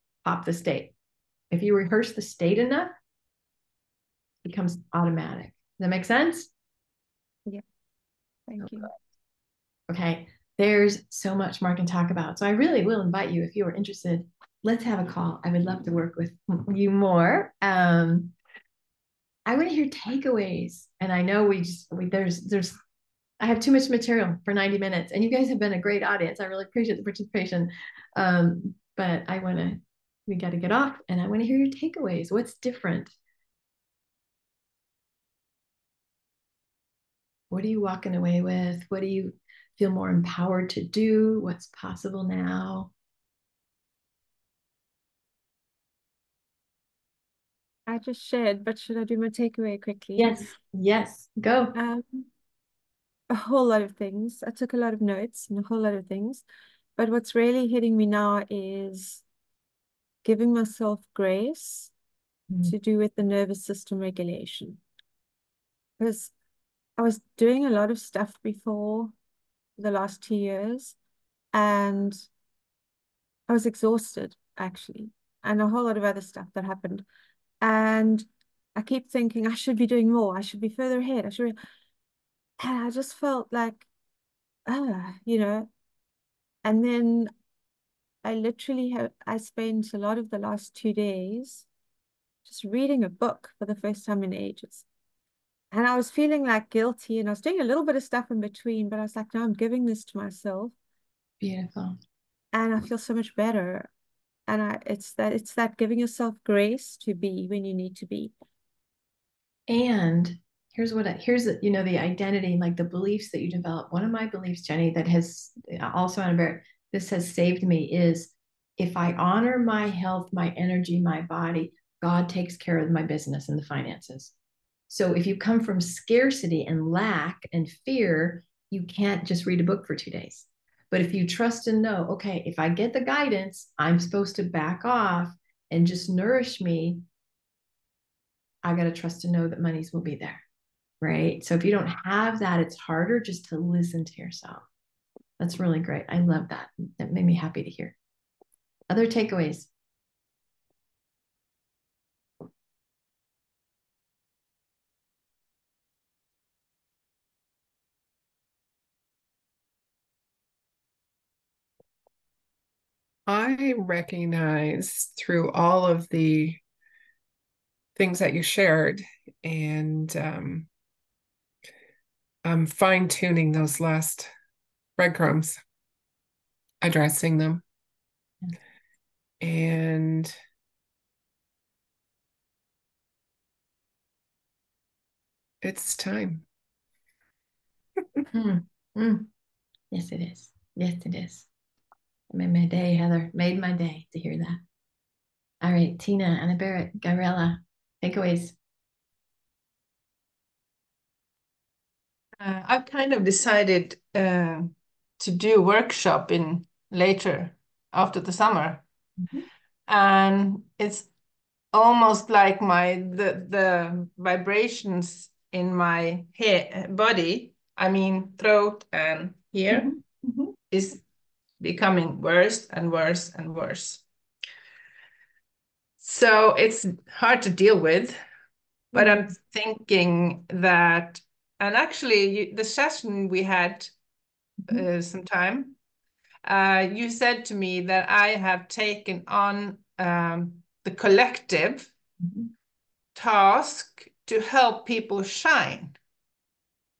pop the state. If you rehearse the state enough, it becomes automatic. Does that make sense? Yeah. Thank you. Okay. There's so much more I can talk about. So I really will invite you if you are interested. Let's have a call. I would love to work with you more. Um, I want to hear takeaways. And I know we just we there's there's I have too much material for 90 minutes, and you guys have been a great audience. I really appreciate the participation. Um, but I want to we got to get off and I want to hear your takeaways. What's different? What are you walking away with? What do you feel more empowered to do? What's possible now? I just shared, but should I do my takeaway quickly? Yes, yes, go. Um, a whole lot of things. I took a lot of notes and a whole lot of things. But what's really hitting me now is giving myself grace mm. to do with the nervous system regulation. Because I was doing a lot of stuff before the last two years. And I was exhausted, actually, and a whole lot of other stuff that happened. And I keep thinking I should be doing more. I should be further ahead. I should. Be... And I just felt like, ah, you know. And then I literally have. I spent a lot of the last two days just reading a book for the first time in ages. And I was feeling like guilty and I was doing a little bit of stuff in between, but I was like, no, I'm giving this to myself. Beautiful. And I feel so much better. And I it's that it's that giving yourself grace to be when you need to be. And here's what I, here's you know the identity like the beliefs that you develop. One of my beliefs, Jenny, that has also on this has saved me is if I honor my health, my energy, my body, God takes care of my business and the finances. So if you come from scarcity and lack and fear, you can't just read a book for two days. But if you trust and know, okay, if I get the guidance, I'm supposed to back off and just nourish me. I got to trust and know that monies will be there. Right. So if you don't have that, it's harder just to listen to yourself. That's really great. I love that. That made me happy to hear. Other takeaways? I recognize through all of the things that you shared and um, I'm fine tuning those last breadcrumbs, addressing them. And it's time. mm, mm. Yes, it is. Yes, it is made my day, Heather. Made my day to hear that. All right, Tina, Anna Barrett, Gabriella, takeaways. Uh, I've kind of decided uh, to do a workshop in later after the summer, mm-hmm. and it's almost like my the the vibrations in my head body. I mean, throat and here mm-hmm. Mm-hmm. is becoming worse and worse and worse. So it's hard to deal with, but I'm mm-hmm. thinking that, and actually, you, the session we had mm-hmm. uh, some time, uh, you said to me that I have taken on um, the collective mm-hmm. task to help people shine.